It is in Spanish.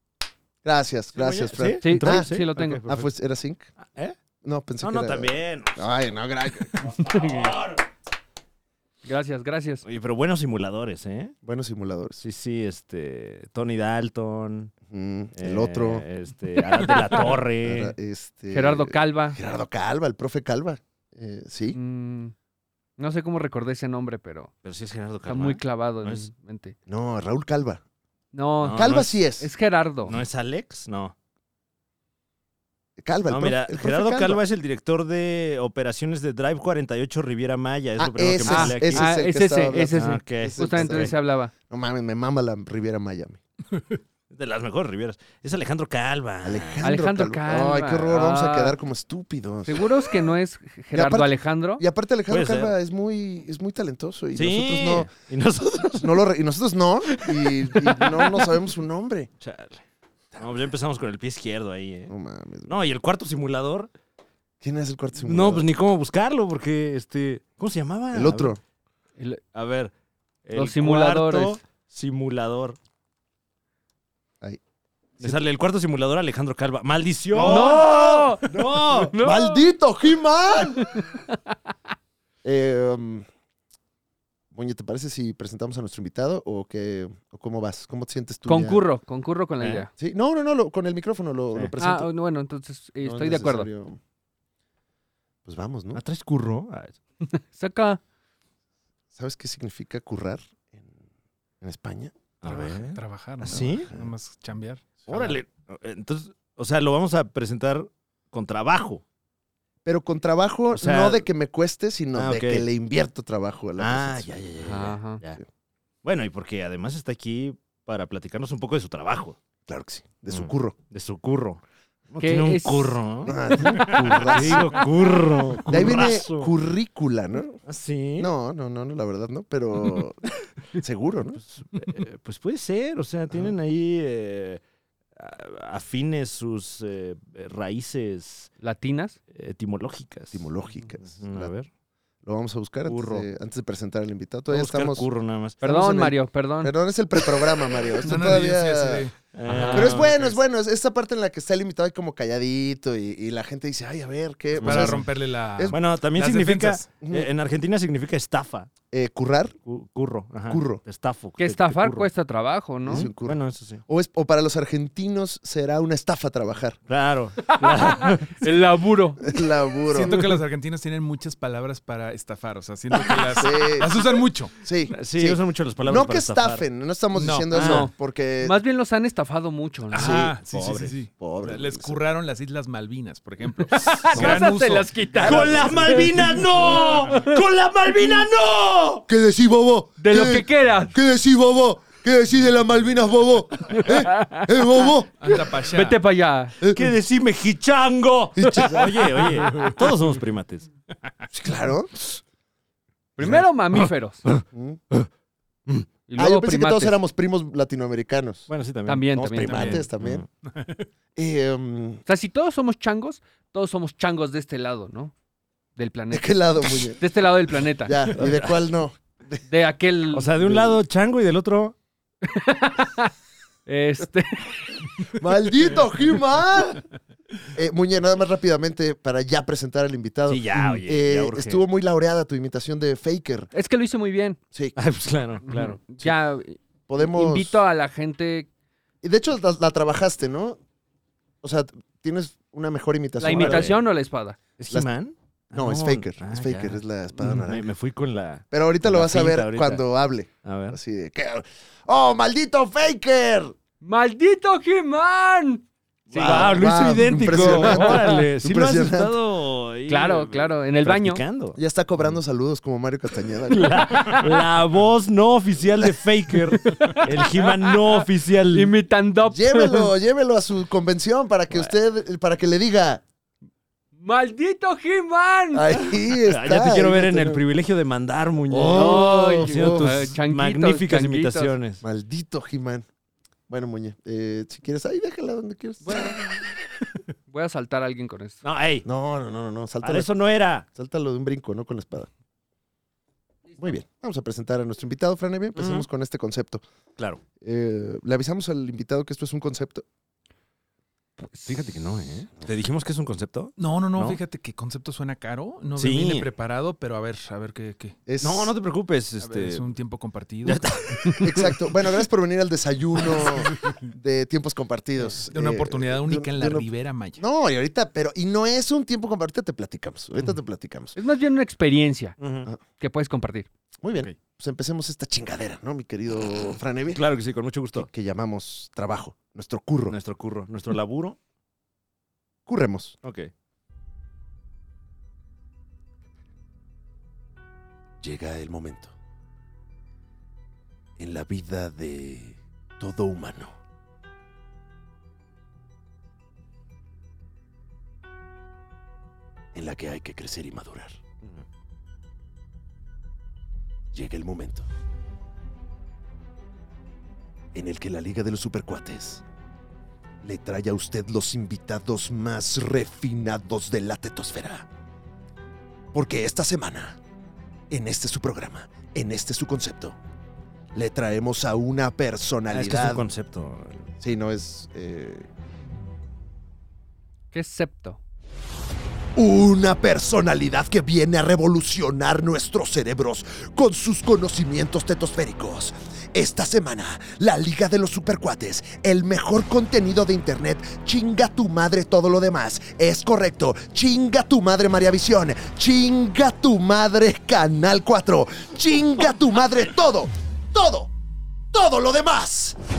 Gracias, ¿Sí, oye? gracias, Fran. ¿Sí? Sí, ¿Entró? ah, sí, lo tengo. Ok, Ah, perfecto. pues era Zinc. ¿Eh? No, pensé No, que no, era- también. Ay, no, gracias. Gracias, gracias. Oye, pero buenos simuladores, ¿eh? Buenos simuladores. Sí, sí, este. Tony Dalton. Mm, el eh, otro. Este. Arad de la era, Torre. este, Gerardo Calva. Gerardo Calva, el profe Calva. Eh, sí. Mm, no sé cómo recordé ese nombre, pero Pero sí es Gerardo está Calva. muy clavado en ¿No mi es? mente. No, Raúl Calva. No, No, Calva no es- sí es. es Gerardo. ¿No es Alex? No. Calva, el no, profe- mira, el profe Gerardo Calva. es el director de operaciones de Drive 48 Riviera Maya. Es Ah, lo primero ese que me sale es- aquí. ese ah, el es que ese, estaba es ese. hablando. Ah, ok. Ese el que Justamente estaba- de ese hablaba. No mames, me mama la Riviera Miami. De las mejores Rivieras. Es Alejandro Calva. Alejandro, Alejandro Ay, Calva. qué horror, vamos a Ah. quedar como estúpidos. ¿Seguros que no es Gerardo aparte- Alejandro? Y aparte Alejandro Puede ser. Calva es muy, es muy talentoso y sí. nosotros Y nosotros. no, no lo re- y nosotros no, y, y no, no sabemos su nombre. Chale. No, ya empezamos con el pie izquierdo ahí, ¿eh? No mames. No, y el cuarto simulador. ¿Quién es el cuarto No, simulador? pues ni cómo buscarlo, porque este. ¿Cómo se llamaba? el otro. El- A ver. el Los simuladores. cuarto simulador. Ahí. Le sale el cuarto simulador a Alejandro Calva. ¡Maldición! ¡No! ¡No! ¡No! ¡Maldito He-Man! eh, um, Muñe, ¿te parece si presentamos a nuestro invitado o, qué, o cómo vas? ¿Cómo te sientes tú? ya? Concurro, concurro con la Eh, idea. ¿Sí? No, no, no, lo- con el micrófono lo, Sí. lo presento. Ah, bueno, entonces eh, No estoy es de acuerdo. necesario. Pues vamos, ¿no? ¿Ah, traes curro? Ah, Saca. ¿Sabes qué significa currar en, en España? A ver. Trabajar. ¿Ah, sí? Nada más chambear. Órale. Entonces, o sea, lo vamos a presentar con trabajo. Pero con trabajo, O sea- no de que me cueste, sino Ah, de ok. que le invierto trabajo a la Ah, ya, presencia. ya, ya, ya. Ajá. ya. Sí. Bueno, y porque además está aquí para platicarnos un poco de su trabajo, Claro que sí, de su Mm. curro. de su curro. No ¿Qué tiene un es? curro, ¿no? Ah, tiene un currazo. Te digo curro, De ahí viene currazo. currícula, ¿no? ¿Ah, sí? No, no, no, no, la verdad no, pero seguro, ¿no? Pues, eh, pues puede ser, o sea, tienen ahí eh, a- afines sus eh, raíces Latinas. etimológicas. Etimológicas. Ujú, La- mm, A ver, Lo vamos a buscar antes Curro. de, antes de presentar al invitado. voy a Todavía buscar estamos. curro nada más. Estamos en Perdón, el- Mario, perdón. Perdón, es el preprograma, Mario. Esto No, no, todavía. yo sí, así de- Ah, Pero es Ah, bueno, ok. es bueno. Es esta parte en la que está el invitado ahí como calladito y, y la gente dice, ay, a ver, ¿qué? O sea, Para es, romperle la. es- Bueno, también las significa, defensas. Ujú. eh, en Argentina significa estafa, eh, currar cu- curro. Ajá. Curro. Te Estafo. Que te- te estafar Pues, curro. cuesta trabajo, ¿no? es un curro. Bueno, eso sí. O, es, o para los argentinos será una estafa trabajar. Claro. claro. El laburo. El laburo. Siento que los argentinos tienen muchas palabras para estafar. O sea, siento que las, Sí, las usan mucho. sí, Sí, sí. usan mucho las palabras No para que estafar. estafen, no estamos No, diciendo ah, eso, no. porque... Más bien los han estafado mucho, Ah, ¿no? Ajá, sí, sí, sí, pobres, sí. Pobre. Les curraron las Islas Malvinas, por ejemplo. Esas Gran se uso. las quitaron. ¡Con las Malvinas no! ¡Con las Malvinas no! ¿Qué decís, Bobo? De lo ¿Qué- que queda. ¿Qué decís, Bobo? ¿Qué decís de las Malvinas, Bobo? ¿Eh? ¿Eh, Bobo? Anda para allá. Vete para allá. ¿Qué decime, jichango? Oye, oye, todos somos primates. Sí, Claro. Primero mamíferos. Mm. Y Ah, luego yo pensé que primates. todos éramos primos latinoamericanos. Bueno, sí, también. También, Somos también. primate. primates también. Eh, um, O sea, si todos somos changos, todos somos changos de este lado, ¿no? Del ¿De planeta. qué lado, Muñe? De este lado del planeta. Ya, ¿y de cuál no? De aquel. Mm. O sea, de un lado chango y del otro. este. ¡Maldito He-Man! Eh, Muñe, nada más rápidamente para ya presentar al invitado. Sí, ya, oye. Eh, ya urge. estuvo muy laureada tu imitación de Faker. Es que lo hice muy bien. Sí, Ay, pues claro, claro. Ya podemos... invito a la gente. Y de hecho la, la trabajaste, ¿no? O sea, tienes una mejor imitación. ¿La imitación o la espada? ¿Es Las- He-Man? Ah, No, es Faker. Ah, es Faker, ya. Mm, es la espada naranja. Me, me fui con la. Pero ahorita lo La vas a ver finta ahorita. cuando hable. A ver. Así de... que, ¡Oh, maldito Faker! ¡Maldito He-Man! Sí, wow, va, ah, lo hizo va, idéntico. impresionante. Órale, sí lo has Impresionante. estado ahí, Claro, eh, claro, en el baño. practicando. Ya está cobrando saludos como Mario Castañeda. La, la voz no oficial de Faker. El he no oficial. Imitando. Llévelo, llévelo a su convención para que usted, para que le diga. ¡Maldito He-Man! Ahí Ah, está. ya te quiero ahí ver lo en el tenemos". privilegio de mandar, Muñoz. Oh, Ay, haciendo oh, tus eh, changuitos, magníficas changuitos. imitaciones. Maldito He-Man. Bueno, Muñe, eh, si quieres, ahí déjala donde quieres. Bueno. Voy a saltar a alguien con esto. No, ey, No, no, no, no, no. para Sáltalo, eso no era. sáltalo de un brinco, no con la espada. Muy bien. Vamos a presentar a nuestro invitado, Fran Evia. Empecemos con este concepto. Claro. Eh, Le avisamos al invitado que esto es un concepto. Fíjate que no, ¿eh? ¿Te dijimos que es un concepto? No, no, no, ¿No? fíjate que concepto suena caro. No Sí. vine preparado, pero a ver, a ver qué. qué. Es- No, no te preocupes. A ver, Este... es un tiempo compartido. Ya está. Exacto. Bueno, gracias por venir al desayuno de tiempos compartidos. De una Eh, oportunidad de un- única en de la una- Ribera Maya. No, y ahorita, pero, y no es un tiempo compartido, ahorita te platicamos. Ahorita te platicamos. Es más bien una experiencia Ujú. que puedes compartir. Muy bien. Ok. Pues empecemos esta chingadera, ¿no, mi querido Fran Evia? Claro que sí, con Que, mucho gusto. que llamamos trabajo, nuestro curro. Nuestro curro, nuestro laburo. Curremos. Ok. Llega el momento. En la vida de todo humano. En la que hay que crecer y madurar. Llega el momento. En el que la Liga de los Supercuates le trae a usted los invitados más refinados de la tetosfera. Porque esta semana en este su programa, en este su concepto, le traemos a una Ah, es que es personalidad. un concepto. sí, no es eh, ¿Qué es septo? una personalidad que viene a revolucionar nuestros cerebros con sus conocimientos tetosféricos. Esta semana, la Liga de los Supercuates, el mejor contenido de internet, chinga tu madre todo lo demás. Es correcto, chinga tu madre María Visión, chinga tu madre Canal 4, chinga tu madre todo, todo, todo lo demás.